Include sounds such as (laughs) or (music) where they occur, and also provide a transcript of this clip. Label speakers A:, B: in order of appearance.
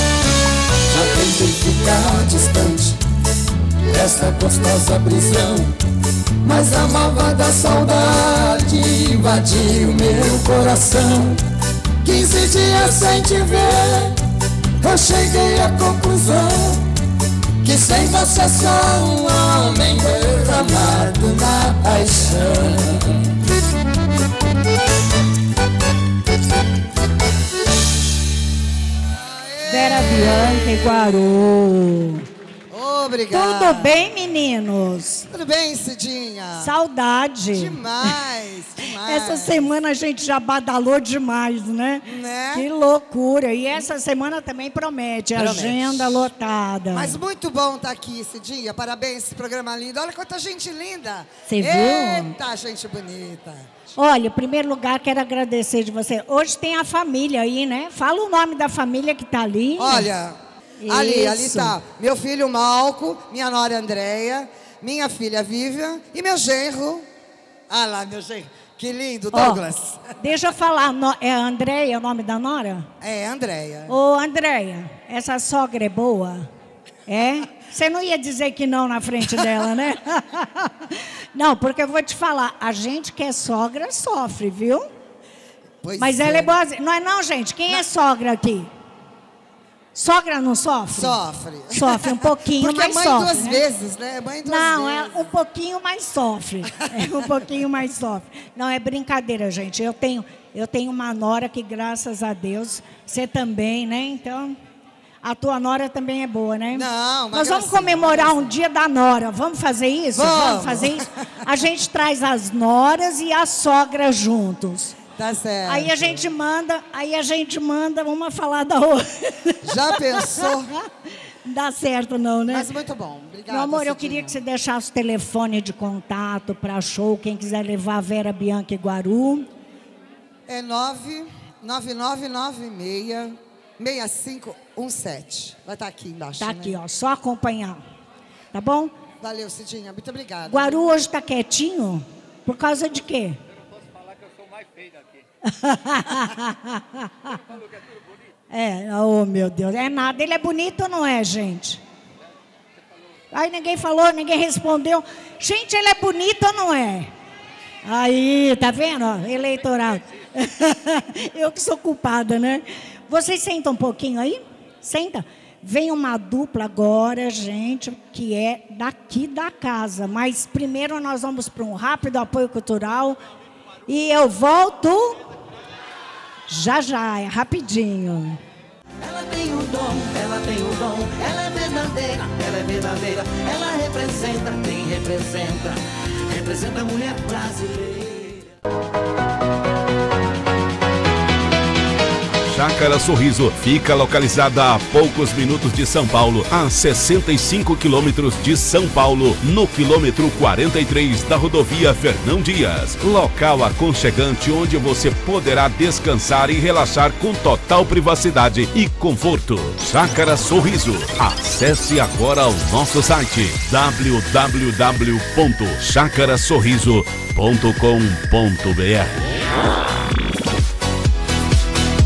A: Já tentei ficar distante dessa gostosa prisão mas a malvada saudade invadiu meu coração Quinze dias sem te ver Eu cheguei à conclusão Que sem você sou um homem derramado na paixão
B: Vera Bianca e Guaru.
C: Obrigada.
B: Tudo bem, meninos?
C: Tudo bem, Cidinha?
B: Saudade.
C: Demais, (laughs) demais.
B: Essa semana a gente já badalou demais, né?
C: Né?
B: Que loucura. E essa semana também promete,
C: Promete.
B: agenda lotada.
C: Mas muito bom estar aqui, Cidinha. Parabéns, esse programa lindo. Olha quanta gente linda.
B: Você viu?
C: Eita, gente bonita.
B: Olha, em primeiro lugar, quero agradecer de você. Hoje tem a família aí, né? Fala o nome da família que está ali.
C: Olha, ali, ali está meu filho Malco, minha nora Andréia, minha filha Vivian e meu genro. Ah lá, meu genro. Que lindo, Douglas.
B: deixa eu falar, é Andréia o nome da nora?
C: É, Andréia.
B: Ô, Andréia, essa sogra é boa? É? Você não ia dizer que não na frente dela, né? (laughs) não, porque eu vou te falar, a gente que é sogra sofre, viu?
C: Pois
B: Mas ela é boa. Não é não, gente? Quem é sogra aqui? Sogra não sofre?
C: Sofre. (laughs)
B: Sofre um pouquinho,
C: Porque é
B: mas
C: mãe
B: sofre.
C: duas
B: né?
C: vezes, né? É mãe duas
B: Não,
C: vezes. (laughs)
B: é um pouquinho mais sofre. É um pouquinho mais sofre. Não, é brincadeira, gente. Eu tenho, eu tenho uma nora que, graças a Deus, você também, né? Então, a tua nora também é boa, né?
C: Não, uma
B: Nós vamos comemorar um dia da nora. Vamos fazer isso?
C: Vamos.
B: fazer isso? A gente traz as noras e a sogra juntos.
C: Tá certo.
B: Aí a gente manda, aí a gente manda uma falar da outra. (laughs)
C: Já pensou?
B: Não (laughs) dá certo não, né?
C: Mas muito bom. Obrigada,
B: Meu amor, eu
C: Cidinha.
B: queria que você deixasse o telefone de contato para show, quem quiser levar a Vera Bianca e Guaru.
C: É 99996 6517. Vai estar aqui embaixo.
B: Tá
C: né?
B: aqui, ó, só acompanhar. Tá bom?
C: Valeu, Cidinha. Muito obrigada.
B: Guaru hoje tá quietinho? Por causa de quê? (laughs) É, oh meu Deus, é nada. Ele é bonito ou não é, gente? Aí ninguém falou, ninguém respondeu. Gente, ele é bonito ou não é? Aí, tá vendo? Eleitoral. (laughs) Eu que sou culpada, né? Vocês sentam um pouquinho aí? Senta. Vem uma dupla agora, gente, que é daqui da casa. Mas primeiro nós vamos para um rápido apoio cultural. E eu volto já já, é rapidinho.
D: Ela tem o dom, ela tem o dom, ela é verdadeira, ela é verdadeira, ela representa, quem representa, representa a mulher brasileira.
E: Chácara Sorriso fica localizada a poucos minutos de São Paulo, a 65 quilômetros de São Paulo, no quilômetro 43 da rodovia Fernão Dias. Local aconchegante onde você poderá descansar e relaxar com total privacidade e conforto. Chácara Sorriso. Acesse agora o nosso site www.chacarasorriso.com.br.